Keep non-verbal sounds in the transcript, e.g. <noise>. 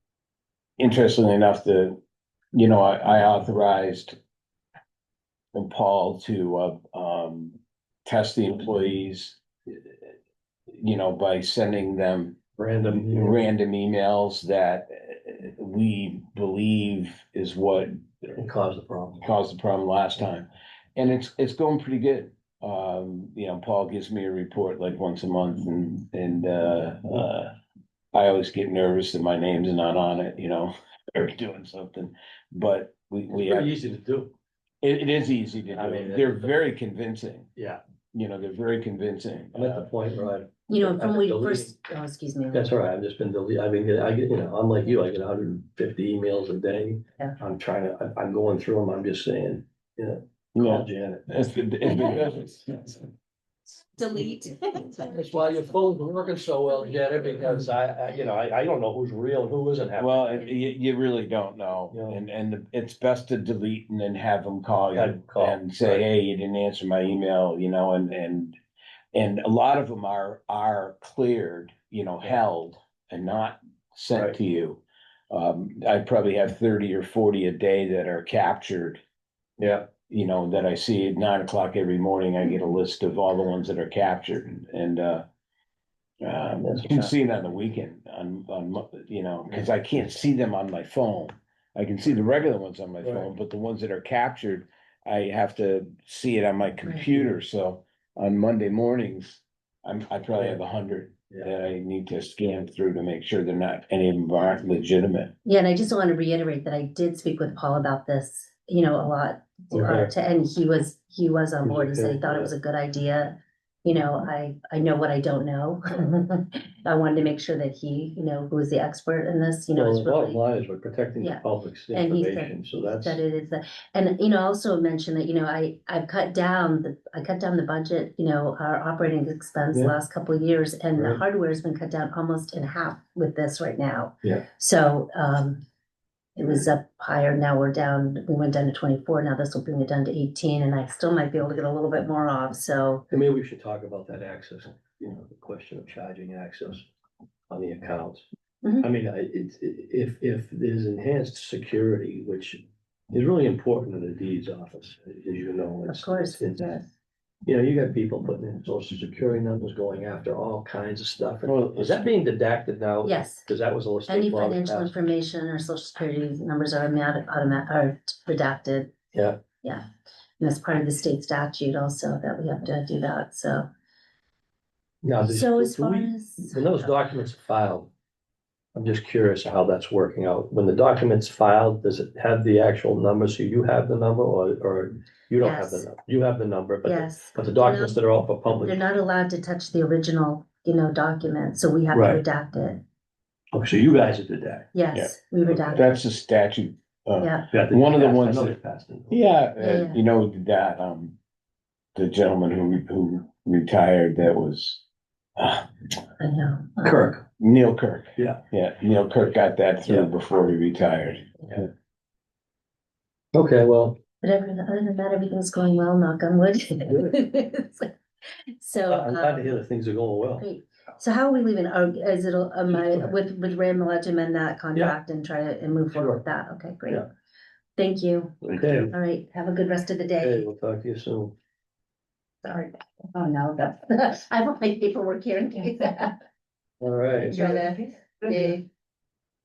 interestingly enough, the, you know, I, I authorized Paul to, uh, um, test the employees, eh, you know, by sending them Random. random emails that eh, we believe is what It caused the problem. caused the problem last time. And it's, it's going pretty good. Um, you know, Paul gives me a report like once a month and, and, uh, uh, I always get nervous that my name's not on it, you know, <laughs> or doing something, but we, we, Pretty have- easy to do. it, it is easy to I mean, do. They're very convincing, Yeah, you know, they're very convincing. I'm at the point where I, You know, I'm from when you deleting. first, oh, excuse me. that's all right, I've just been deleting, I mean, I get, you know, I'm like you, I get hundred and fifty emails a day. Yeah. I'm trying to, I'm, I'm going through them, I'm just saying, Uh, Yeah, call Janet. it's been, it's been <laughs> good. <laughs> Delete. That's why your phone's working so well, Janet, because I, I, you know, I, I don't know who's real and who isn't having. Well, it- you, you really don't know. Yeah. And, and it's best to delete and then have them call Have you 'em call, and say, right. hey, you didn't answer my email, you know, and, and. And a lot of them are, are cleared, you know, held and not sent Right. to you. Um, I probably have thirty or forty a day that are captured, Yeah. you know, that I see at nine o'clock every morning. I get a list of all the ones that are captured and, uh. Um, That's you can not- see it on the weekend, on, on, mo- you know, cause I can't see them on my phone. I can see the regular ones on my Right. phone, but the ones that are captured, I have to see it on my computer, so on Monday mornings. I'm, I probably have a hundred Yeah, that I need to scan through to make sure they're not, any of them aren't legitimate. Yeah, and I just want to reiterate that I did speak with Paul about this, you know, a lot. uh, Okay. To, and he was, he was He's on board. He said he okay, thought it yeah. was a good idea. You know, I, I know what I don't know. <laughs> I wanted to make sure that he, you know, who is the expert in this, you know, well, is the bottom really. line is we're protecting the Yeah. public's And he said information, so that's. That it is that, and you know, I also mentioned that, you know, I, I've cut down the, I cut down the budget, you know, our operating expense Yeah. last couple of years. And the Right. hardware's been cut down almost in half with this right now. Yeah. So, um, it was up higher, now we're down, we went down to twenty-four, now this will bring it down to eighteen, and I still might be able to get a little bit more off, so. And maybe we should talk about that access, you know, the question of charging access on the accounts. Mhm. I mean, I, it's, i- if, if there's enhanced security, which is really important in the deeds office, as you know. Of it's- course, it's- yes. You know, you got people putting in social security numbers, going after all kinds of stuff. And Well, Is that being deducted now? Yes, Because that was a any state law. that financial passed. information or social security numbers are automatic, automatic, are redacted. Yeah. Yeah, and that's part of the state statute also that we have to do that, so. Now, does- So as do we- far as. When those documents are filed, I'm just curious how that's working out. When the document's filed, does it have the actual number? So you have the number or, or you don't have the Yes. number? You have the number, but, Yes, but the documents that are all for they're public. not allowed to touch the original, you know, document, so we have to Right. redact it. Oh, so you guys did that. Yes, we redact, That's a statute. uh, yeah, Yeah, they One of the passed- I ones know that- they passed it. Yeah, Yeah, uh, yeah. you know, that, um, the gentleman who, who retired, that was, uh, I know. Um, Kirk, Neil Kirk. Yeah. Yeah, Neil Kirk got that Yeah. through before he retired. okay, well, But everything, other than that, everything's going well, knock on wood. <laughs> So. Uh, I'm glad to um, hear that things are going well. Great. So how are we leaving? Are, is it, am I, with, with Ram, I'll amend that contract and try to, and move forward with that? Okay, great. Yeah. Thank you. Okay, All right, have a good rest of the okay, day. we'll talk to you soon. Sorry. Oh, no, that's, <laughs> I want my paperwork here in case. All right, Joanna, Dave,